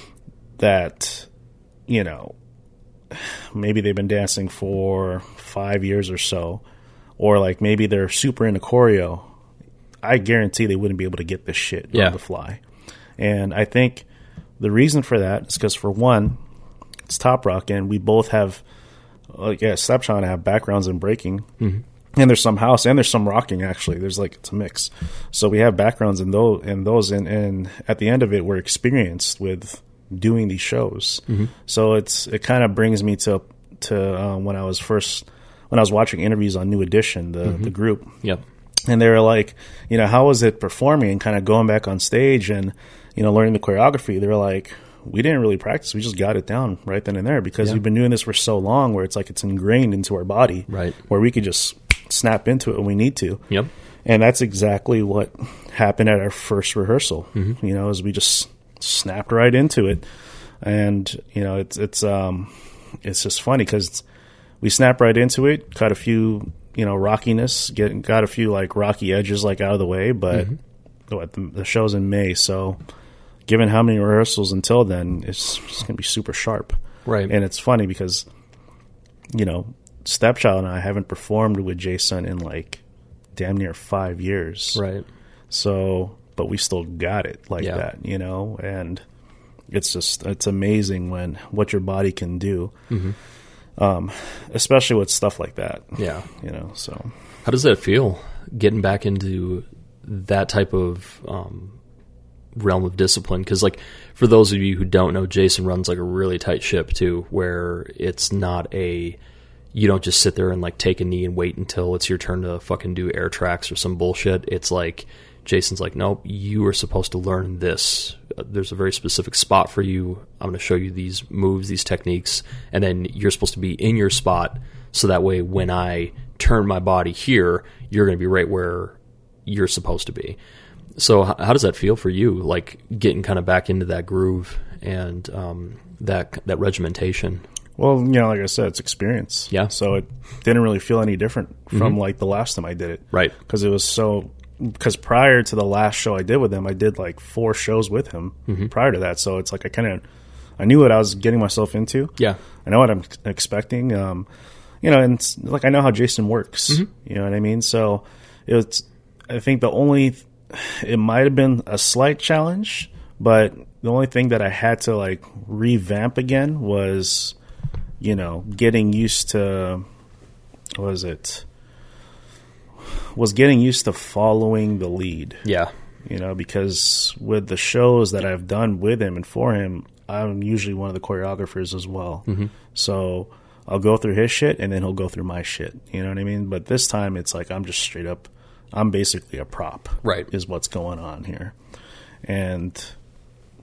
that you know, maybe they've been dancing for five years or so, or like maybe they're super into choreo, I guarantee they wouldn't be able to get this shit Yeah. on the fly. And I think the reason for that is because, for one, it's top rock, and we both have, like, yeah, Slapshot and I have backgrounds in breaking. Mm-hmm. And there's some house and there's some rocking actually. There's like it's a mix. So we have backgrounds in those in those and, and at the end of it we're experienced with doing these shows. So it's it kind of brings me to to uh, when I was first when I was watching interviews on New Edition, the the group, Yep. and they were like, you know, how was it performing and kind of going back on stage and you know learning the choreography? They were like, we didn't really practice. We just got it down right then and there because Yeah. we've been doing this for so long, where it's like it's ingrained into our body, Right. Where we could just snap into it when we need to. Yep. And that's exactly what happened at our first rehearsal. Mm-hmm. You know, as we just snapped right into it, and you know, it's it's um, it's just funny because we snap right into it, cut a few you know rockiness, get got a few like rocky edges like out of the way, but what the, the show's in May, so given how many rehearsals until then, it's, it's gonna be super sharp. Right. And it's funny because, you know, Stepchild and I haven't performed with Jason in like damn near five years. right. So, but we still got it like Yeah. that, you know, and it's just, it's amazing when what your body can do. Um, especially with stuff like that, Yeah. you know, so How does that feel? Getting back into that type of um, realm of discipline? Because, like, for those of you who don't know, Jason runs like a really tight ship too, where it's not a you don't just sit there and like take a knee and wait until it's your turn to fucking do air tracks or some bullshit. It's like Jason's like, nope, you are supposed to learn this. Uh, There's a very specific spot for you. I'm going to show you these moves, these techniques, and then you're supposed to be in your spot so that way when I turn my body here, you're going to be right where you're supposed to be. So how does that feel for you? Like getting kind of back into that groove and um, that that regimentation. Well, you know, like I said, it's experience. Yeah. So it didn't really feel any different from like the last time I did it. Right. Because it was so. Because prior to the last show I did with him, I did like four shows with him Mm-hmm. prior to that. So it's like I kind of, I knew what I was getting myself into. Yeah. I know what I'm expecting. Um, you know, and like I know how Jason works. You know what I mean? So it's. I think the only, it might have been a slight challenge, but the only thing that I had to like revamp again was, you know, getting used to, what was it? Was getting used to following the lead Yeah. you know, because with the shows that I've done with him and for him, I'm usually one of the choreographers as well. Mm-hmm. So I'll go through his shit and then he'll go through my shit. You know what I mean? But this time it's like I'm just straight up, I'm basically a prop, Right. Is what's going on here. And,